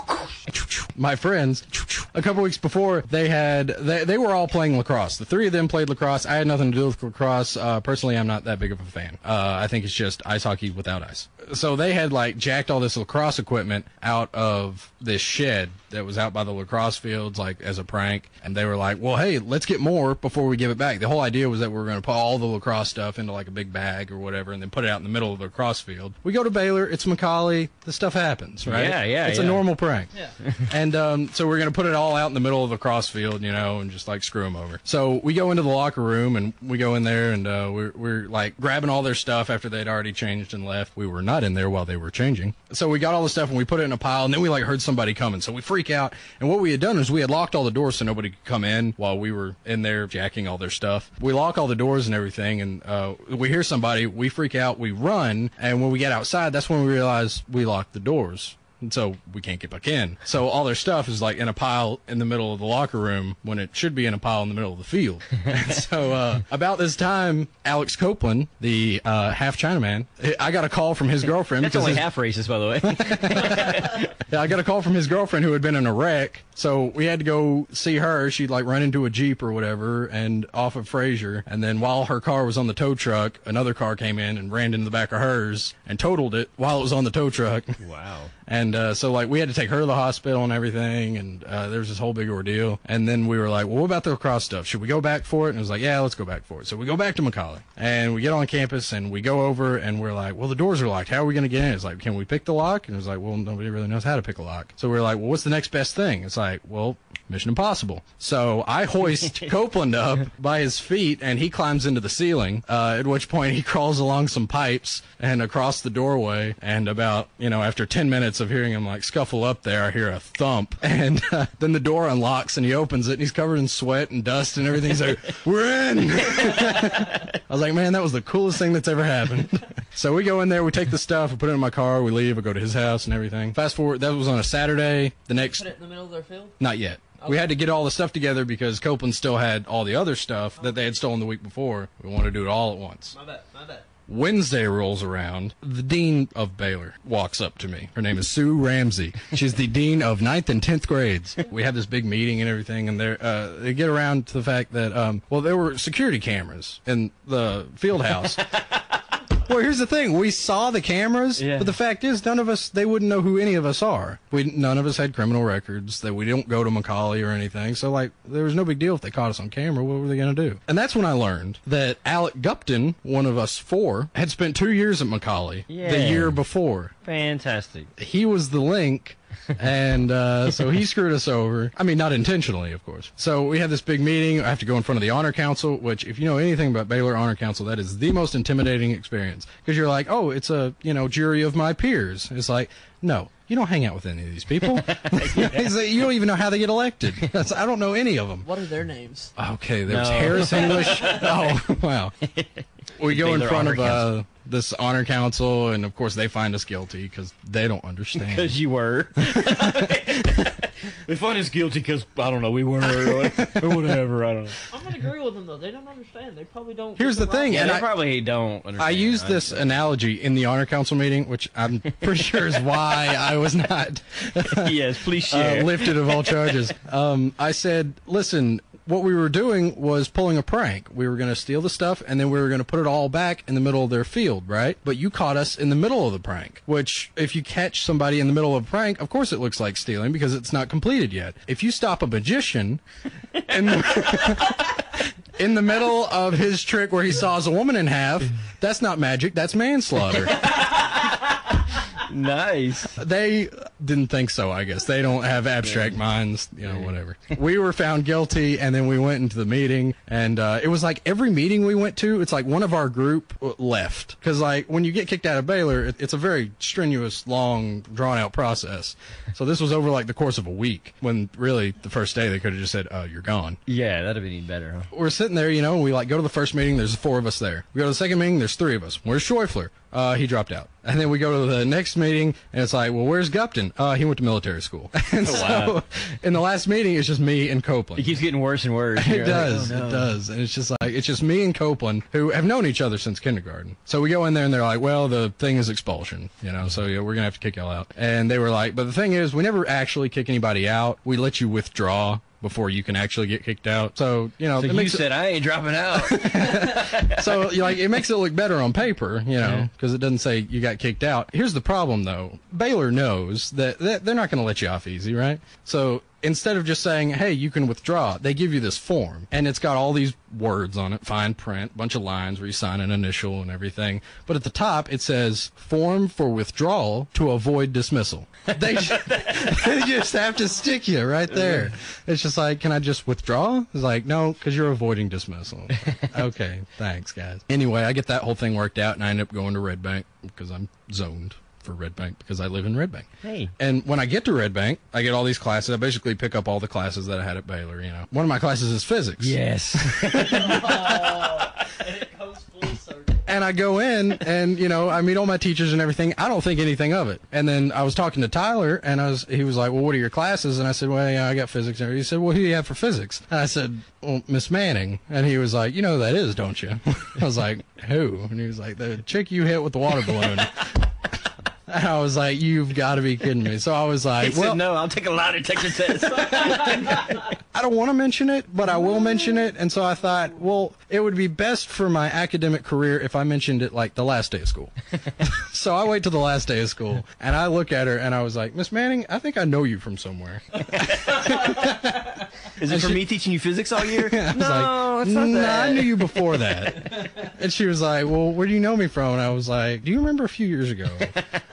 my friends a couple weeks before they had they, they were all playing lacrosse the three of them played lacrosse i had nothing to do with lacrosse uh, personally i'm not that big of a fan uh, i think it's just ice hockey without ice so they had like jacked all this lacrosse equipment out of this shed that was out by the lacrosse fields like as a prank and they were like well hey let's get more before we give it back the whole idea was that we were going to put all the lacrosse stuff into like a big bag or whatever and then put it out in the middle of the lacrosse field we go to baylor it's macaulay the stuff happens right Yeah, yeah, it's a yeah. normal normal prank. Yeah. and um, so we're gonna put it all out in the middle of the cross field, you know, and just like screw them over. So we go into the locker room and we go in there and uh, we're we're like grabbing all their stuff after they'd already changed and left. We were not in there while they were changing. So we got all the stuff and we put it in a pile and then we like heard somebody coming. So we freak out. And what we had done is we had locked all the doors so nobody could come in while we were in there jacking all their stuff. We lock all the doors and everything and uh, we hear somebody. We freak out. We run. And when we get outside, that's when we realize we locked the doors. And so we can't get back in. So all their stuff is like in a pile in the middle of the locker room when it should be in a pile in the middle of the field. And so uh, about this time, Alex Copeland, the uh, half Chinaman, I got a call from his girlfriend That's because only his- half racist, by the way. yeah, I got a call from his girlfriend who had been in a wreck, so we had to go see her. She'd like run into a jeep or whatever, and off of Fraser. And then while her car was on the tow truck, another car came in and ran into the back of hers and totaled it while it was on the tow truck. wow. And uh, so, like, we had to take her to the hospital and everything, and uh, there was this whole big ordeal. And then we were like, well, what about the lacrosse stuff? Should we go back for it? And it was like, yeah, let's go back for it. So we go back to Macaulay, and we get on campus, and we go over, and we're like, well, the doors are locked. How are we going to get in? It's like, can we pick the lock? And it was like, well, nobody really knows how to pick a lock. So we were like, well, what's the next best thing? It's like, well, Mission Impossible. So I hoist Copeland up by his feet, and he climbs into the ceiling. Uh, at which point he crawls along some pipes and across the doorway. And about you know, after ten minutes of hearing him like scuffle up there, I hear a thump, and uh, then the door unlocks and he opens it, and he's covered in sweat and dust and everything. He's like, "We're in." I was like, man, that was the coolest thing that's ever happened. so we go in there, we take the stuff, we put it in my car, we leave, we go to his house and everything. Fast forward, that was on a Saturday. The next Put it in the middle of their field. not yet. We had to get all the stuff together because Copeland still had all the other stuff that they had stolen the week before. We wanted to do it all at once. My bad. My bad. Wednesday rolls around. The dean of Baylor walks up to me. Her name is Sue Ramsey. She's the dean of ninth and tenth grades. We have this big meeting and everything, and they're, uh, they get around to the fact that um, well, there were security cameras in the field house. Well, here's the thing. We saw the cameras, Yeah. but the fact is, none of us, they wouldn't know who any of us are. We, none of us had criminal records, that we don't go to Macaulay or anything. So, like, there was no big deal if they caught us on camera. What were they going to do? And that's when I learned that Alec Gupton, one of us four, had spent two years at Macaulay the Yeah. year before. Fantastic. He was the link. and uh, so he screwed us over. I mean, not intentionally, of course. So we had this big meeting. I have to go in front of the honor council, which, if you know anything about Baylor honor council, that is the most intimidating experience because you're like, oh, it's a you know jury of my peers. It's like, no, you don't hang out with any of these people. It's like, you don't even know how they get elected. That's, I don't know any of them. What are their names? Okay, there's No. Harris English. oh wow. We go in Baylor front Honor of uh, Council. this honor council, and of course they find us guilty because they don't understand. Because you were. they find us guilty because, I don't know, we were. Or whatever, I don't know. I'm gonna agree with them though. They don't understand. They probably don't. Here's get the thing, Yeah, And they I- probably don't understand. I used this analogy in the honor council meeting, which I'm pretty sure is why I was not yes, please uh, share. lifted of all charges. Um, I said, listen, what we were doing was pulling a prank. We were going to steal the stuff and then we were going to put it all back in the middle of their field, right? But you caught us in the middle of the prank, which if you catch somebody in the middle of a prank, of course it looks like stealing because it's not completed yet. If you stop a magician and. in the middle of his trick where he saws a woman in half, that's not magic, that's manslaughter. nice. They didn't think so. I guess they don't have abstract minds, you know, whatever. we were found guilty, and then we went into the meeting, and uh, it was like every meeting we went to, it's like one of our group w- left because like when you get kicked out of Baylor, it, it's a very strenuous, long, drawn out process. So this was over like the course of a week. When really the first day they could have just said, "Oh, you're gone." Yeah, that'd have been even better, huh? we're sitting there, you know, and we like go to the first meeting, there's four of us there. We go to the second meeting, there's three of us. Where's Schäufler? Uh, he dropped out. And then we go to the next meeting, and it's like, well, where's Gupton? Uh, he went to military school. And Oh, so in the last meeting, it's just me and Copeland. It keeps getting worse and worse. "Oh, It does. It does. And it's just like it's just me and Copeland who have known each other since kindergarten. So we go in there and they're like, "Well, the thing is expulsion, you know. So yeah, we're gonna have to kick y'all out." And they were like, "But the thing is, we never actually kick anybody out. We let you withdraw." Before you can actually get kicked out, so you know So it you makes said I ain't dropping out. it, so you know, like it makes it look better on paper, you know, because it doesn't say you got kicked out. Here's the problem though: Baylor knows that that they're not going to let you off easy, right? So instead of just saying, "Hey, you can withdraw," they give you this form, and it's got all these words on it, fine print, bunch of lines where you sign an initial and everything. But at the top, it says "Form for withdrawal to avoid dismissal." They ju- they just have to stick you right there. It's just like, "Can I just withdraw?" It's like, "No, because you're avoiding dismissal." okay, thanks, guys. Anyway, I get that whole thing worked out, and I end up going to Red Bank because I'm zoned for Red Bank because I live in Red Bank. Hey. And when I get to Red Bank, I get all these classes. I basically pick up all the classes that I had at Baylor. You know, one of my classes is physics. yes. and it comes full circle. And I go in, and you know, I meet all my teachers and everything. I don't think anything of it. And then I was talking to Tyler, and I was he was like, "Well, what are your classes?" And I said, "Well, yeah, I got physics." And he said, "Well, who do you have for physics?" And I said, "Well, Miss Manning." And he was like, "You know who that is, don't you?" I was like, "Who?" And he was like, "The chick you hit with the water balloon." And I was like, "You've got to be kidding me!" So I was like, He "Well, said no. I'll take a lie detector test. I don't want to mention it, but I will mention it. And so I thought, well, it would be best for my academic career if I mentioned it like the last day of school. so I wait till the last day of school and I look at her and I was like, Miss Manning, I think I know you from somewhere. Is it for me teaching you physics all year? no, I was like, it's not "Nah, that. I knew you before that. and she was like, Well, where do you know me from? And I was like, Do you remember a few years ago?